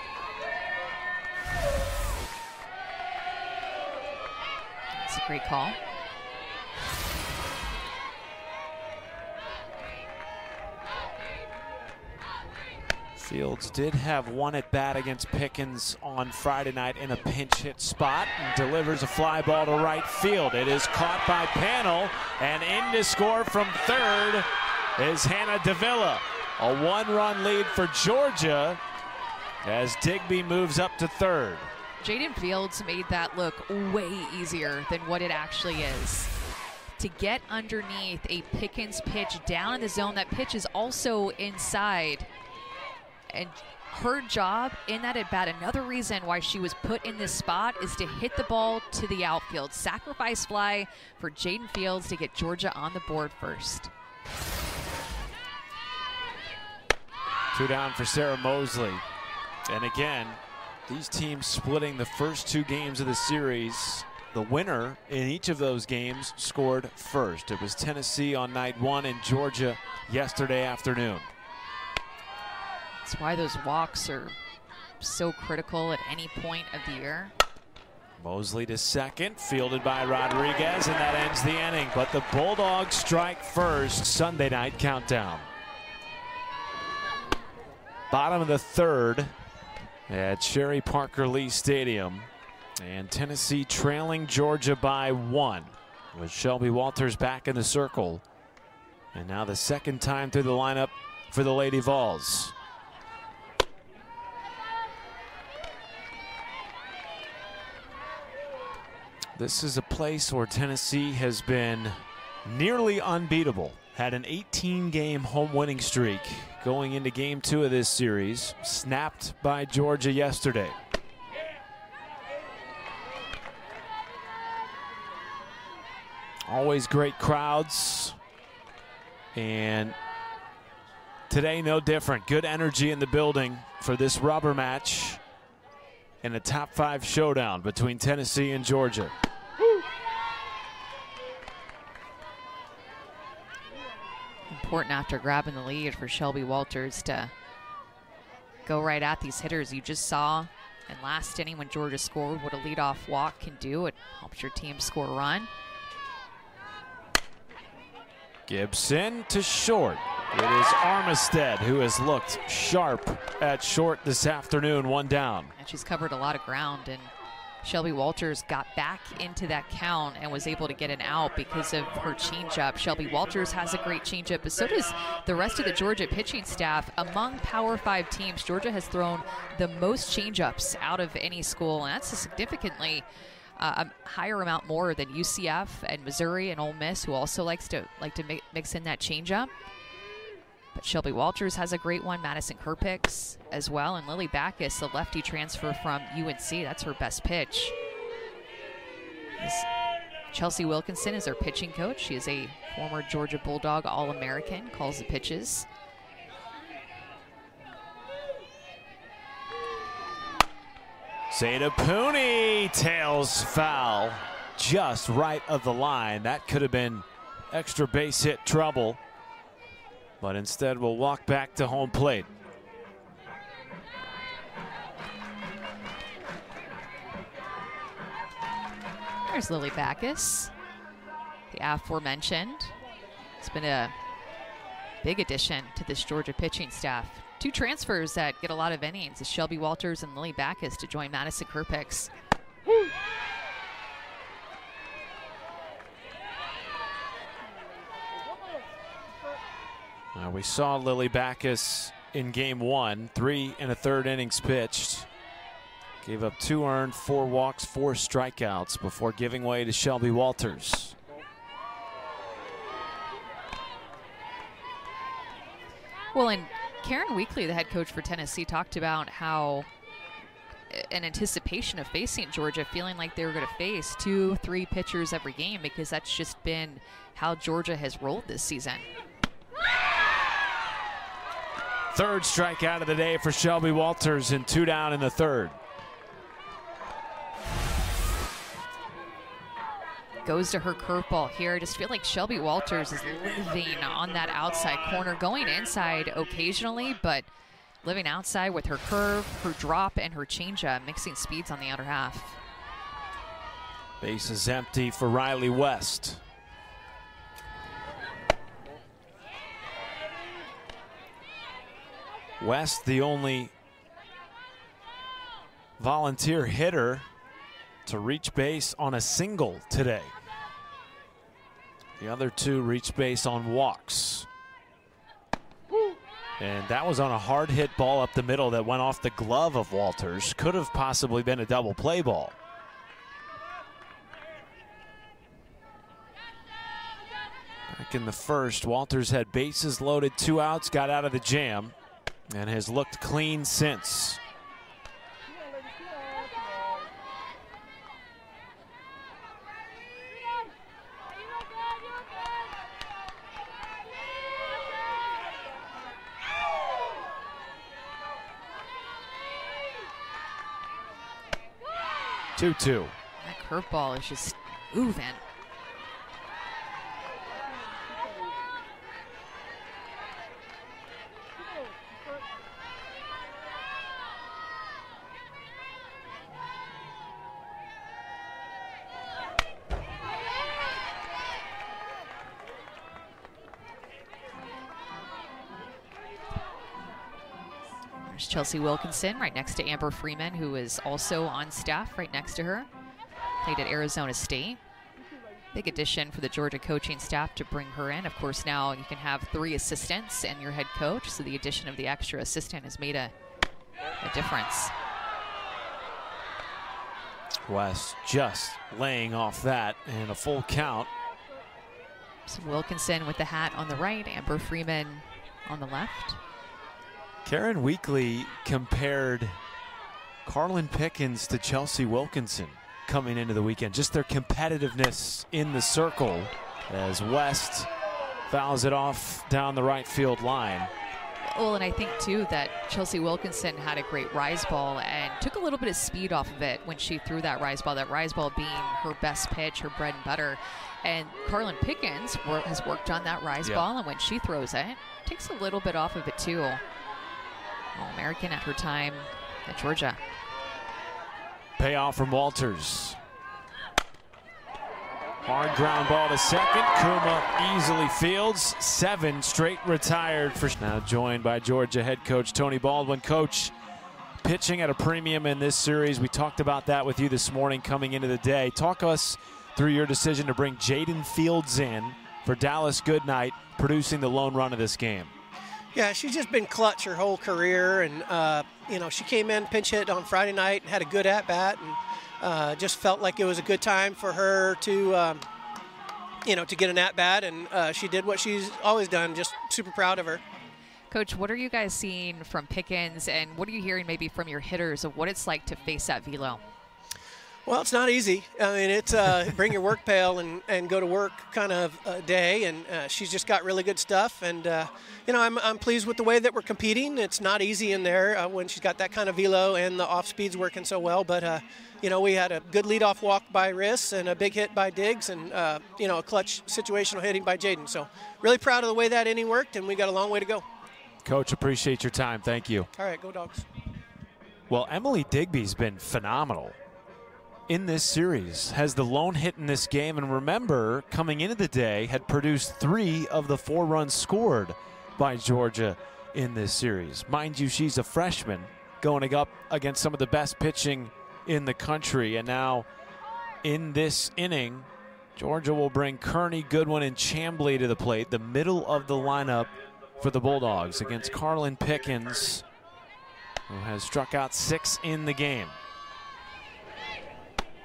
That's a great call. Fields did have one at bat against Pickens on Friday night in a pinch hit spot and delivers a fly ball to right field. It is caught by Pannell and in to score from third is Hannah Davila. A one run lead for Georgia as Digby moves up to third. Jaden Fields made that look way easier than what it actually is. To get underneath a Pickens pitch down in the zone, that pitch is also inside and her job in that at bat, another reason why she was put in this spot is to hit the ball to the outfield. Sacrifice fly for Jaden Fields to get Georgia on the board first. Two down for Sarah Mosley. And again, these teams splitting the first two games of the series. The winner in each of those games scored first. It was Tennessee on night one and Georgia yesterday afternoon. That's why those walks are so critical at any point of the year. Mosley to second, fielded by Rodriguez, and that ends the inning. But the Bulldogs strike first, Sunday night countdown. Bottom of the third at Sherri Parker Lee Stadium. And Tennessee trailing Georgia by one with Shelby Walters back in the circle. And now the second time through the lineup for the Lady Vols. This is a place where Tennessee has been nearly unbeatable. Had an 18 game home winning streak going into game two of this series, snapped by Georgia yesterday. Always great crowds. And today, no different. Good energy in the building for this rubber match in a top five showdown between Tennessee and Georgia. Important after grabbing the lead for Shelby Walters to go right at these hitters. You just saw in last inning when Georgia scored what a leadoff walk can do. It helps your team score a run. Gibson to short. It is Armistead who has looked sharp at short this afternoon, one down. And she's covered a lot of ground and Shelby Walters got back into that count and was able to get an out because of her changeup. Shelby Walters has a great changeup, but so does the rest of the Georgia pitching staff. Among Power Five teams, Georgia has thrown the most changeups out of any school, and that's a significantly uh, a higher amount more than UCF and Missouri and Ole Miss, who also likes to like to mix in that changeup. Shelby Walters has a great one. Madison Kerpics as well. And Lilly Backes, the lefty transfer from UNC. That's her best pitch. This Chelsea Wilkinson is our pitching coach. She is a former Georgia Bulldog All-American, calls the pitches. Zaida Puni tails foul just right of the line. That could have been extra base hit trouble but instead will walk back to home plate. There's Lilly Backes, the aforementioned. It's been a big addition to this Georgia pitching staff. Two transfers that get a lot of innings is Shelby Walters and Lilly Backes to join Madison Kerpics. Uh, we saw Lilly Backes in game one, three and a third innings pitched. Gave up two earned, four walks, four strikeouts before giving way to Shelby Walters. Well, and Karen Weekly, the head coach for Tennessee, talked about how an anticipation of facing Georgia, feeling like they were going to face two, three pitchers every game because that's just been how Georgia has rolled this season. Third strikeout of the day for Shelby Walters and two down in the third. Goes to her curveball here. I just feel like Shelby Walters is living on that outside corner, going inside occasionally, but living outside with her curve, her drop, and her changeup, mixing speeds on the outer half. Base is empty for Rylie West. West, the only volunteer hitter to reach base on a single today. The other two reached base on walks. And that was on a hard hit ball up the middle that went off the glove of Walters. Could have possibly been a double play ball. Back in the first, Walters had bases loaded, two outs, got out of the jam and has looked clean since. Two two. That curveball is just moving. There's Chelsea Wilkinson right next to Amber Freeman, who is also on staff right next to her. Played at Arizona State. Big addition for the Georgia coaching staff to bring her in. Of course, now you can have three assistants and your head coach, so the addition of the extra assistant has made a, a difference. West just laying off that and a full count. So Wilkinson with the hat on the right, Amber Freeman on the left. Karen Weekly compared Karlyn Pickens to Chelsea Wilkinson coming into the weekend. Just their competitiveness in the circle as West fouls it off down the right field line. Well, and I think too that Chelsea Wilkinson had a great rise ball and took a little bit of speed off of it when she threw that rise ball. That rise ball being her best pitch, her bread and butter. And Karlyn Pickens has worked on that rise yeah. ball, and when she throws it, takes a little bit off of it too. All American at her time at Georgia. Payoff from Walters. Hard ground ball to second. Kuma easily fields. Seven straight retired for now joined by Georgia head coach Tony Baldwin. Coach, pitching at a premium in this series. We talked about that with you this morning coming into the day. Talk us through your decision to bring Jaden Fields in for Dallis Goodnight, producing the lone run of this game. Yeah, she's just been clutch her whole career, and uh, you know she came in pinch hit on Friday night and had a good at bat, and uh, just felt like it was a good time for her to, um, you know, to get an at bat, and uh, she did what she's always done. Just super proud of her. Coach, what are you guys seeing from Pickens, and what are you hearing maybe from your hitters of what it's like to face that velo? Well, it's not easy. I mean, it's uh, bring your work pail and, and go to work kind of a day, and uh, she's just got really good stuff. And, uh, you know, I'm, I'm pleased with the way that we're competing. It's not easy in there uh, when she's got that kind of velo and the off speed's working so well. But, uh, you know, we had a good leadoff walk by Riss and a big hit by Diggs and, uh, you know, a clutch situational hitting by Jaden. So, really proud of the way that inning worked, and we got a long way to go. Coach, appreciate your time. Thank you. All right, go dogs. Well, Emily Digby's been phenomenal in this series, has the lone hit in this game. And remember, coming into the day, had produced three of the four runs scored by Georgia in this series. Mind you, she's a freshman going up against some of the best pitching in the country. And now in this inning, Georgia will bring Kearney, Goodwin, and Chamblee to the plate, the middle of the lineup for the Bulldogs against Karlyn Pickens, who has struck out six in the game.